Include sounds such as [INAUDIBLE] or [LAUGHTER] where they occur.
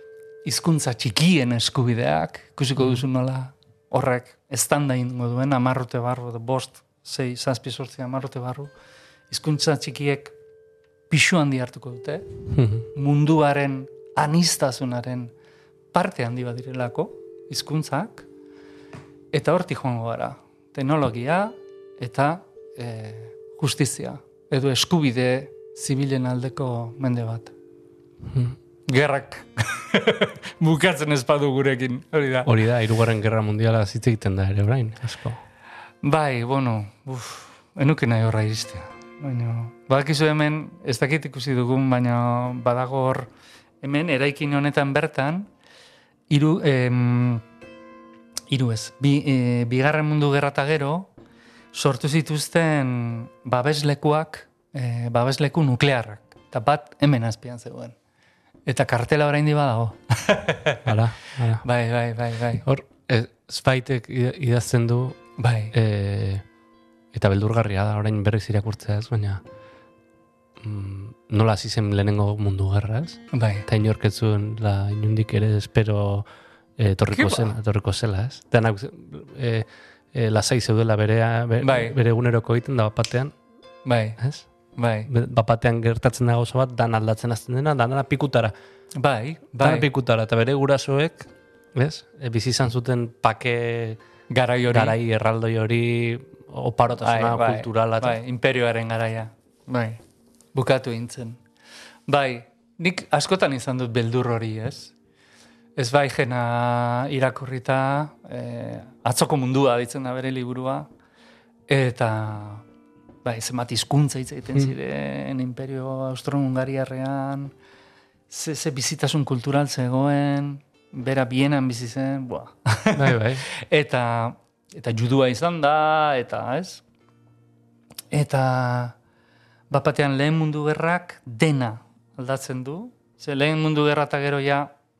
hizkuntza txikien eskubideak, ikusiko duzu nola horrek estanda ingo duen, amarrute barru, edo bost, zei, zazpi sortzi amarrute barru, hizkuntza txikiek pixu handi hartuko dute, munduaren anistazunaren parte handi bat direlako, hizkuntzak, eta hortik joango gara. Teknologia eta e, justizia, edo eskubide zibilen aldeko mende bat. Gerrak [LAUGHS] bukatzen ez badu gurekin, hori da. Hori da, irugarren gerra mundiala hitz egiten da ere orain, asko. Bai, bueno, uf, enuke nahi horra iristea. Baina, badakizu hemen, ez dakit ikusi dugun, baina badago hor, hemen, eraikin honetan bertan, hiru em, hiru ez, bi, e, bigarren mundu gerra eta gero, sortu zituzten babeslekuak, e, babesleku nuklearrak. Eta bat hemen azpian zegoen. Eta kartela orain di badago. [LAUGHS] Hala, hala. bai, bai, bai, bai. Hor, e, Spaitek ida- idazten du, Bai, e, eta beldurgarria da, orain berriz irakurtzea ez, baina mm, nola hasi zen lehenengo mundu gerra ez? bai. Eta inork ez zuen, la, inundik ere espero e, ba? zela, etorriko zela, ez? Denak e, e, lasai zeudela berea, be, Bai. bere eguneroko egiten da bapatean, Bai, ez? Bai, Bapatean gertatzen da gauza bat, dan aldatzen azten dena, dana pikutara. bai, Dana bai. pikutara, eta bere gurasoek, ez? E, bizi izan zuten pake Garai hori. garai erraldoi hori oparotasuna kulturala. eta- bai, imperioaren garaia. Bai, bukatu intzen. Bai, nik askotan izan dut beldur hori, ez? Ez bai jena irakurrita, eh, atzoko mundua ditzen da bere liburua, eta bai, zenbat hizkuntza hitz egiten ziren imperio austro-hungariarrean, ze, ze bizitasun kultural zegoen, bera bienan bizi zen, buah. Bai, bai. [LAUGHS] eta eta judua izan da eta ez? Eta bapatean lehen mundu gerrak dena aldatzen du. Ze lehen mundu gerra eta gero ja